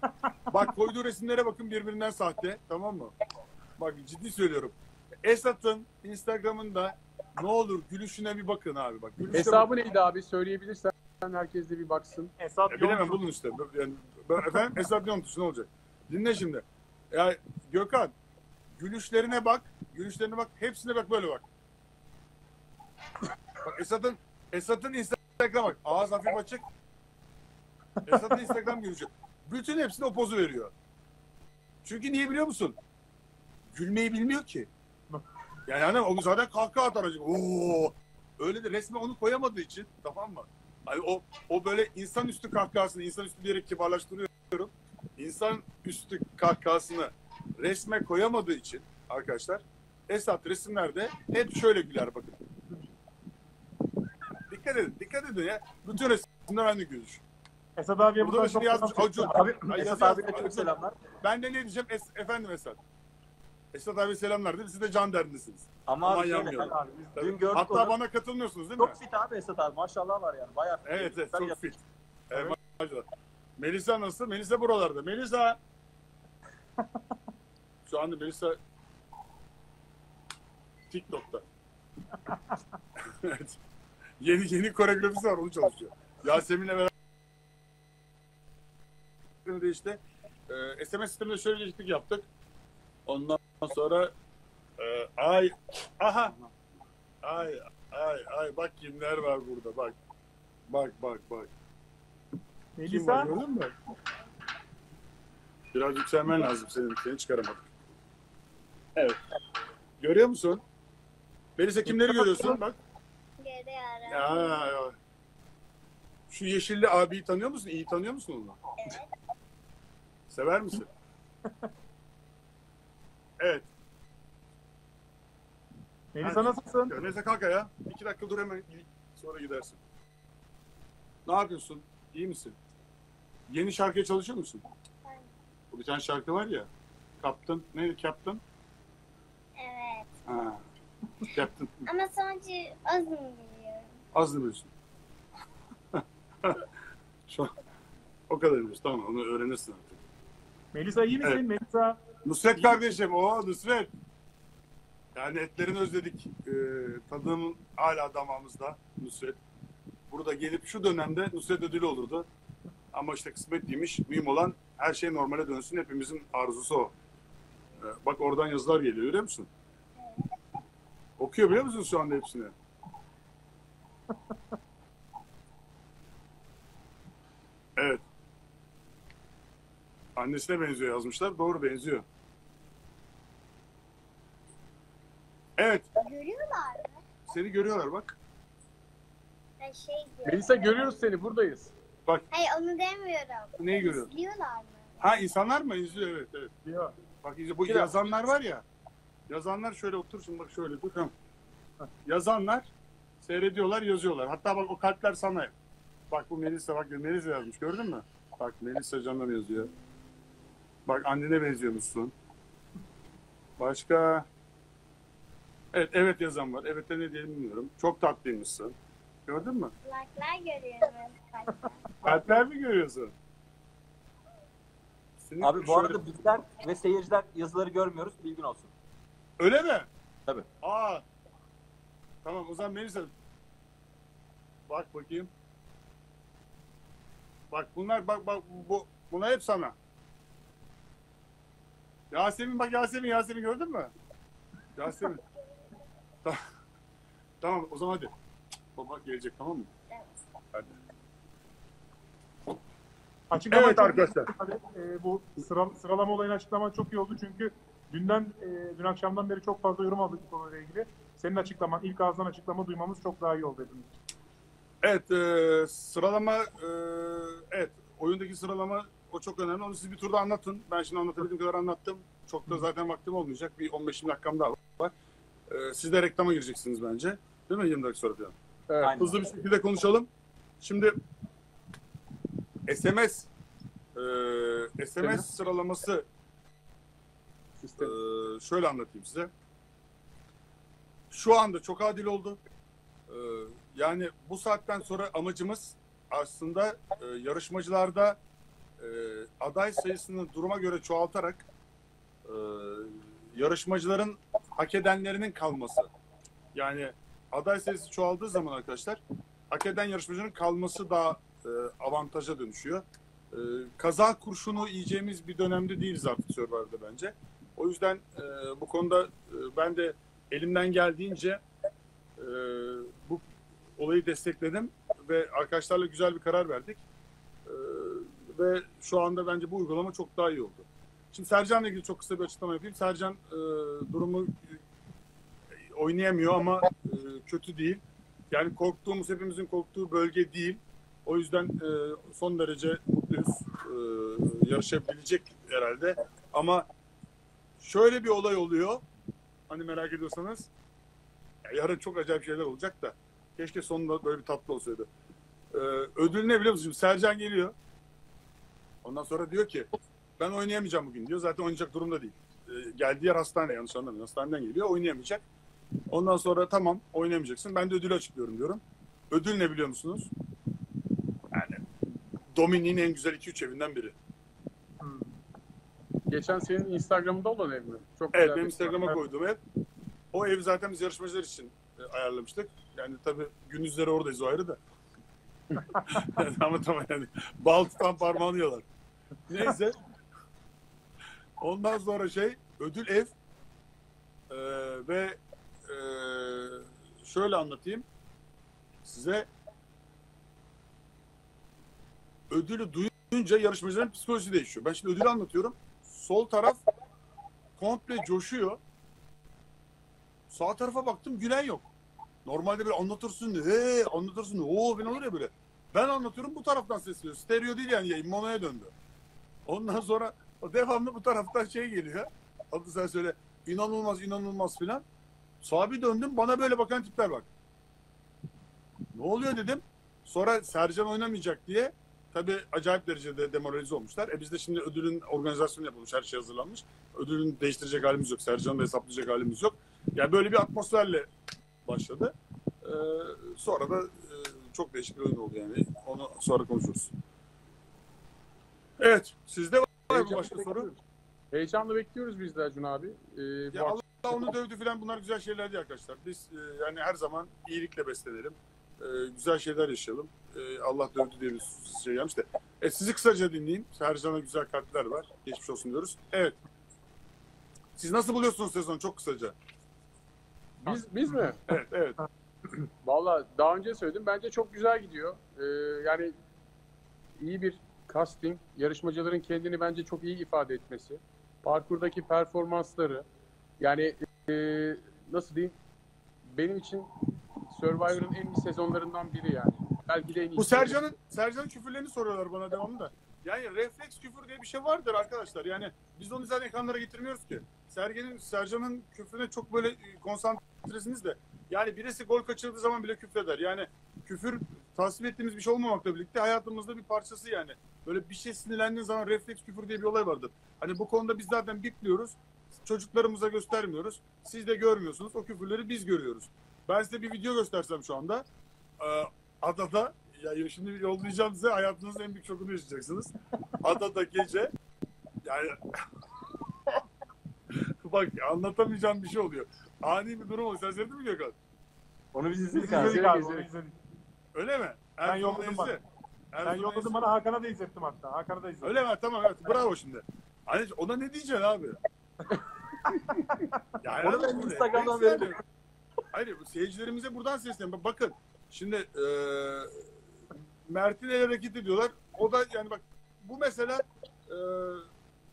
Bak koyduğu resimlere bakın birbirinden sahte tamam mı? Bak ciddi söylüyorum. Esat'ın Instagram'ında ne olur gülüşüne bir bakın abi bak. Gülüşüne Hesabı neydi abi? Söyleyebilirsen herkes de bir baksın. Esat Ya bilemem bulun işte. Yani, ben, efendim Esat Yontuş ne olacak? Dinle şimdi. Ya Gökhan gülüşlerine bak. Gülüşlerine bak. Hepsine bak böyle bak. Bak Esat'ın Esat'ın Instagram bak. Ağız hafif açık. Esat'ın Instagram gülüşü. Bütün hepsine o pozu veriyor. Çünkü niye biliyor musun? Gülmeyi bilmiyor ki. Yani hani o zaten kahkaha atar acaba. Oo. Öyle de resme onu koyamadığı için tamam mı? Hani o o böyle insanüstü kahkahasını, insanüstü diyerek kibarlaştırıyorum. İnsan üstü kahkahasını resme koyamadığı için arkadaşlar Esat resimlerde hep şöyle güler bakın. Dikkat edin, dikkat edin ya. Bütün resimler aynı gülüş. Esat abiye Burada buradan da şimdi çok yazmış. Abi Esat abiye çok selamlar. Ben de ne diyeceğim? Es- efendim Esat. Esat abi selamlar değil mi? Siz de can derdindesiniz. Ama Aman abi şöyle, abi, biz Tabii. dün gördük Hatta onu. bana katılmıyorsunuz değil mi? Çok fit abi Esat abi. Maşallah var yani. Bayağı fit. Evet evet çok fit. Evet, maşallah. Melisa nasıl? Melisa buralarda. Melisa. Şu anda Melisa TikTok'ta. evet. Yeni yeni koreografisi var onu çalışıyor. Yasemin'le beraber de işte e, SMS sisteminde şöyle bir değişiklik yaptık. Ondan sonra e, ay aha ay ay ay bak kimler var burada bak. Bak bak bak. Kim var Melisa gördün mü? Biraz yükselmen lazım senin. Seni çıkaramadık. Evet. Görüyor musun? Melisa kimleri görüyorsun? Bak. Görüyorum. Ya, ya. Şu yeşilli abiyi tanıyor musun? İyi tanıyor musun onu? Evet. Sever misin? evet. Melisa nasılsın? Neyse kalk ya. İki dakika dur hemen. Sonra gidersin. Ne yapıyorsun? İyi misin? Yeni şarkıya çalışıyor musun? Hayır. Bu bir tane şarkı var ya. Captain. Neydi Captain? Evet. Ha. Captain. Ama sonucu az mı biliyorum? Az biliyorsun. Şu an o kadar biliyorsun. Tamam onu öğrenirsin artık. Melisa iyi misin? Evet. Melisa Nusret kardeşim. o Nusret. Yani etlerini özledik. Ee, tadının hala damağımızda Nusret. Burada gelip şu dönemde Nusret ödülü olurdu. Ama işte kısmet değilmiş. Mühim olan her şey normale dönsün. Hepimizin arzusu o. Ee, bak oradan yazılar geliyor görüyor musun? Okuyor biliyor musun şu anda hepsini? Evet. Annesine benziyor yazmışlar. Doğru benziyor. Evet. Görüyorlar mı? Seni görüyorlar bak. Ben şey diyorum. Melisa görüyoruz seni buradayız. Hayır onu demiyorum. Neyi görüyor? İzliyorlar mı? Ha insanlar mı izliyor? Evet evet. diyor. Bak izle- bu Biraz. yazanlar var ya. Yazanlar şöyle otur şimdi bak şöyle dur. Tamam. Yazanlar seyrediyorlar yazıyorlar. Hatta bak o kalpler sana. Bak bu Melisa bak Melisa yazmış gördün mü? Bak Melisa canım yazıyor. Bak annene benziyormuşsun. Başka Evet evet yazan var. Evet de ne diyelim bilmiyorum. Çok tatlıymışsın. Gördün mü? Kulaklar görüyorum. Kalpler mi görüyorsun? Senin Abi bu şöyle- arada bizler ve seyirciler yazıları görmüyoruz. Bilgin olsun. Öyle mi? Tabii. Aa. Tamam o zaman Melisa. Bak bakayım. Bak bunlar bak bak bu bunlar hep sana. Yasemin bak Yasemin Yasemin gördün mü? Yasemin. Tamam. tamam o zaman hadi. Baba gelecek tamam mı? Evet. Hadi. Açıklama Evet arkadaşlar. Tabii, e, bu sıra, sıralama olayını açıklaman çok iyi oldu çünkü dünden e, dün akşamdan beri çok fazla yorum aldık bu konuyla ilgili. Senin açıklaman, ilk ağızdan açıklama duymamız çok daha iyi oldu hepimiz. Evet, e, sıralama, e, evet, oyundaki sıralama o çok önemli. Onu siz bir turda anlatın. Ben şimdi anlatabildiğim kadar anlattım. Çok da zaten vaktim olmayacak. Bir 15-20 dakikam daha var. E, siz de reklama gireceksiniz bence. Değil mi 20 dakika sonra falan? Evet. Aynen. Hızlı bir şekilde konuşalım. Şimdi SMS e, SMS sıralaması ee, şöyle anlatayım size. Şu anda çok adil oldu. Ee, yani bu saatten sonra amacımız aslında e, yarışmacılarda e, aday sayısını duruma göre çoğaltarak e, yarışmacıların hak edenlerinin kalması. Yani aday sayısı çoğaldığı zaman arkadaşlar hak eden yarışmacının kalması daha e, avantaja dönüşüyor. E, kaza kurşunu yiyeceğimiz bir dönemde değiliz artık Survivor'da bence. O yüzden e, bu konuda e, ben de elimden geldiğince e, bu olayı destekledim ve arkadaşlarla güzel bir karar verdik. E, ve şu anda bence bu uygulama çok daha iyi oldu. Şimdi Sercan'la ilgili çok kısa bir açıklama yapayım. Sercan e, durumu e, oynayamıyor ama e, kötü değil. Yani korktuğumuz hepimizin korktuğu bölge değil. O yüzden e, son derece mutluyuz. E, yarışabilecek herhalde. Ama şöyle bir olay oluyor. Hani merak ediyorsanız. ya yarın çok acayip şeyler olacak da. Keşke sonunda böyle bir tatlı olsaydı. Ee, ödül ne biliyor musun? Şimdi Sercan geliyor. Ondan sonra diyor ki ben oynayamayacağım bugün diyor. Zaten oynayacak durumda değil. Ee, geldiği yer hastane yanlış anlamayın. Hastaneden geliyor oynayamayacak. Ondan sonra tamam oynayamayacaksın. Ben de ödülü açıklıyorum diyorum. Ödül ne biliyor musunuz? Yani Dominik'in en güzel 2-3 evinden biri. Geçen senin Instagram'da olan ev mi? Çok Evet benim Instagram'a koyduğum ev. O evi zaten biz yarışmacılar için e, ayarlamıştık. Yani tabii gündüzleri oradayız o ayrı da. Yani ama tamam yani bal tutan parmağını yalar. Neyse. Ondan sonra şey ödül ev Ee, ve e, şöyle anlatayım size ödülü duyunca yarışmacıların psikolojisi değişiyor. Ben şimdi ödülü anlatıyorum. Sol taraf komple coşuyor. Sağ tarafa baktım gülen yok. Normalde böyle anlatırsın, he, anlatırsın, o ben olur ya böyle. Ben anlatıyorum bu taraftan sesleniyor. Stereo değil yani yayın, monoya döndü. Ondan sonra o devamlı bu taraftan şey geliyor. Adı sen söyle, inanılmaz inanılmaz filan. Sağa bir döndüm, bana böyle bakan tipler bak. Ne oluyor dedim. Sonra Sercan oynamayacak diye tabii acayip derecede demoralize olmuşlar. E biz de şimdi ödülün organizasyonu yapılmış, her şey hazırlanmış. Ödülün değiştirecek halimiz yok, Sercan'ı da hesaplayacak halimiz yok. Yani böyle bir atmosferle başladı. Ee, sonra da e, çok değişik bir oyun oldu yani. Onu sonra konuşuruz. Evet, sizde var mı Heyecanla başka soru? Heyecanla bekliyoruz biz de Acun abi. Ee, Ya Allah onu dövdü falan bunlar güzel şeyler değil arkadaşlar. Biz e, yani her zaman iyilikle beslenelim. E, güzel şeyler yaşayalım. E, Allah dövdü diye bir şey yapmış da. E, sizi kısaca dinleyeyim. Sercan'a güzel kalpler var. Geçmiş olsun diyoruz. Evet. Siz nasıl buluyorsunuz sezonu? Çok kısaca. Biz, biz mi? Evet, evet. Valla daha önce söyledim. Bence çok güzel gidiyor. Ee, yani iyi bir casting. Yarışmacıların kendini bence çok iyi ifade etmesi. Parkurdaki performansları. Yani e, nasıl diyeyim? Benim için Survivor'ın en iyi sezonlarından biri yani. Belki de en iyi. Bu Sercan'ın Sercan'ın küfürlerini soruyorlar bana devamlı da. Yani refleks küfür diye bir şey vardır arkadaşlar. Yani biz onu zaten ekranlara getirmiyoruz ki. Sergen'in Sercan'ın küfrüne çok böyle e, konsantresiniz de. Yani birisi gol kaçırdığı zaman bile küfreder. Yani küfür tasvip ettiğimiz bir şey olmamakla birlikte hayatımızda bir parçası yani. Böyle bir şey sinirlendiğin zaman refleks küfür diye bir olay vardır. Hani bu konuda biz zaten bipliyoruz. Çocuklarımıza göstermiyoruz. Siz de görmüyorsunuz. O küfürleri biz görüyoruz. Ben size bir video göstersem şu anda. Ee, adada ya şimdi yollayacağım size hayatınızın en büyük şokunu yaşayacaksınız. Adada gece yani bak anlatamayacağım bir şey oluyor. Ani bir durum oluyor. Sen seyrettin mi Gökhan? Onu biz izledik abi, onu izledik. Öyle mi? Ben Erzurum'da yolladım bana. izle. Ben Erzurum'da yolladım izle. bana Hakan'a da izlettim hatta. Hakan'a da izlettim. Öyle mi? Tamam evet. Bravo şimdi. Hani ona ne diyeceksin abi? yani Onu ben? Instagram'dan veririm. Hayır seyircilerimize buradan sesleniyorum. Bakın şimdi e, Mert'in el hareket ediyorlar. O da yani bak bu mesela e,